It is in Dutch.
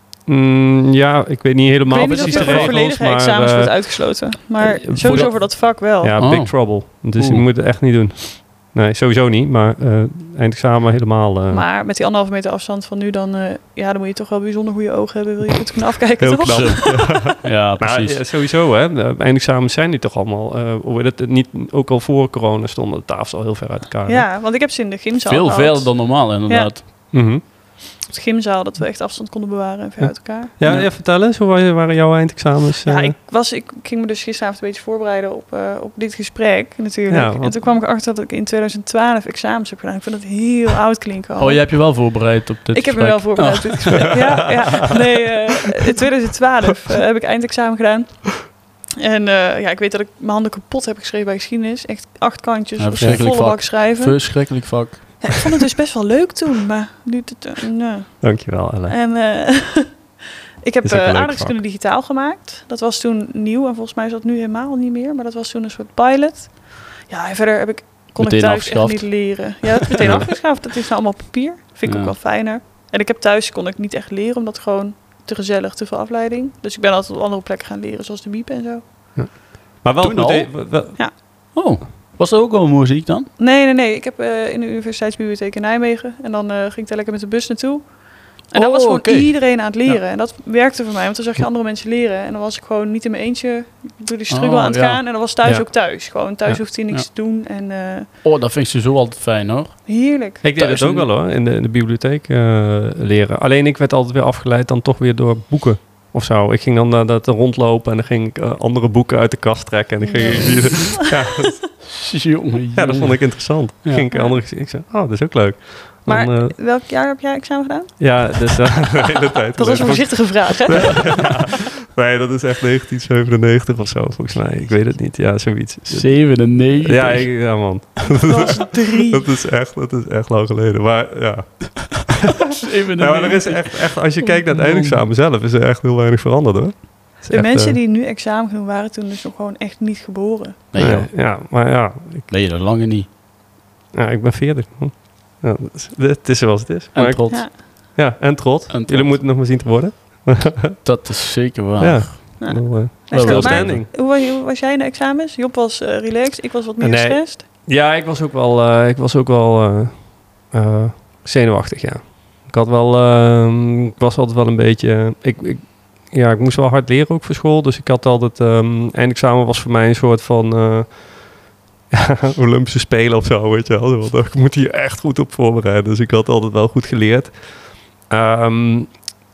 Mm, ja ik weet niet Ik helemaal weet niet of precies de je voor regels, volledige maar... examens eh, wordt uitgesloten. Maar voor sowieso dat- voor dat vak wel. Ja, Oh. big trouble. Dus je Oeh. moet het echt niet doen. Nee, sowieso niet. Maar eh, eindexamen helemaal... eh, Maar met die anderhalve meter afstand van nu, dan, eh, ja, dan moet je toch wel bijzonder goede ogen hebben. Wil je goed kunnen afkijken, heel toch? knap. Ja, Maar precies. eh, sowieso, hè. De eindexamens zijn nu toch allemaal... eh, hoe heet het, niet, ook al voor corona stonden de tafels al heel ver uit elkaar. hè? Ja, want ik heb ze in de gymzaal Veel gehad. verder dan normaal, inderdaad. Mhm. Op de gymzaal, dat we echt afstand konden bewaren en ver Ja. uit elkaar. Ja, Ja. ja, vertel eens, hoe wa- waren jouw eindexamens? Ja, eh? ik, was, ik ging me dus gisteravond een beetje voorbereiden op, eh, op dit gesprek natuurlijk. Ja, want- En toen kwam ik erachter dat ik in 2012 examens heb gedaan. Ik vind dat heel oud klinken al. Oh, je hebt je wel voorbereid op dit ik heb me wel gesprek. voorbereid op dit gesprek. Ja, ja. Nee, eh, in 2012 eh, heb ik eindexamen gedaan. En eh, ja, ik weet dat ik mijn handen kapot heb geschreven bij geschiedenis. Echt acht kantjes, Ja, op zo'n verschrikkelijk volle vak. bak schrijven. Verschrikkelijk vak. Ja, ik vond het dus best wel leuk toen, maar nu... t- eh, nee. Dankjewel, Ellen. En eh, ik heb Is ook een eh, leuk aardrijkskunde digitaal gemaakt. Dat was toen nieuw en volgens mij is dat nu helemaal niet meer. Maar dat was toen een soort pilot. Ja, en verder heb ik, kon Meteen ik thuis afgeschaft. echt niet leren. Ja, dat is meteen Ja. afgeschaft. Dat is nou allemaal papier. Vind ik Ja. ook wel fijner. En ik heb thuis kon ik niet echt leren, omdat gewoon te gezellig, te veel afleiding. Dus ik ben altijd op andere plekken gaan leren, zoals de biep en zo. maar wel Toen goed. al? eh, we- we- Oh, was dat ook al muziek dan? Nee, nee, nee. Ik heb eh, in de universiteitsbibliotheek in Nijmegen. En dan eh, ging ik daar lekker met de bus naartoe. En dan Oh, was gewoon oké. iedereen aan het leren. En dat werkte voor mij, want dan zag je andere mensen leren. En dan was ik gewoon niet in mijn eentje door die struggle Oh, aan het ja. gaan. En dan was thuis Ja. ook thuis. Gewoon thuis Ja. hoefde je niks te doen. En eh, Oh, dat vind ik sowieso altijd fijn hoor. heerlijk. ik deed Thuis dat ook een- wel hoor, in de, in de bibliotheek eh, leren. Alleen ik werd altijd weer afgeleid dan toch weer door boeken of zo. Ik ging dan naar dat rondlopen en dan ging ik eh, andere boeken uit de kast trekken. En dan ging ik die- ja, Jongen, ja, dat vond ik interessant. Ja. Ging ik andere, ik zei, oh, dat is ook leuk. Dan, Maar- eh, Welk jaar heb jij examen gedaan? ja, dus eh, de hele tijd. Dat was een voorzichtige vraag, hè? Nee, dat is echt 1997 of zo, volgens mij. Ik weet het niet. Ja, zoiets. 97. Ja, ik- ja man. Dat was drie. Dat is echt, dat is echt lang geleden. Maar ja. 97. Nou, maar er is echt, echt, als je kijkt naar het eindexamen zelf, is er echt heel weinig veranderd hoor. Het is Oh, De echt, mensen eh, die nu examen doen, waren toen dus nog gewoon echt niet geboren. Nee, nee, joh. ja, maar ja, ik, Ben je dat lange niet. ja, ik ben 40. man. Ja, dat is- het is zoals het is. En Maar ik- trots. Ja. ja, en trots. En trots. Jullie moeten nog maar zien te worden. Dat is zeker waar. Ja. Ja. Nou, eh, Echt still waar. standing. Hoe was, hoe was jij in de examens? Job was eh, relaxed, ik was wat meer Nee. gestrest. Ja, ik was ook wel, eh, ik was ook wel eh, eh, zenuwachtig, ja. Ik had wel, ehm, ik was altijd wel een beetje, ik, ik, ja, ik moest wel hard leren ook voor school. Dus ik had altijd, ehm eindexamen was voor mij een soort van eh, ja, Olympische Spelen of zo, weet je wel. Want ik moet hier echt goed op voorbereiden. Dus ik had altijd wel goed geleerd. Ehm,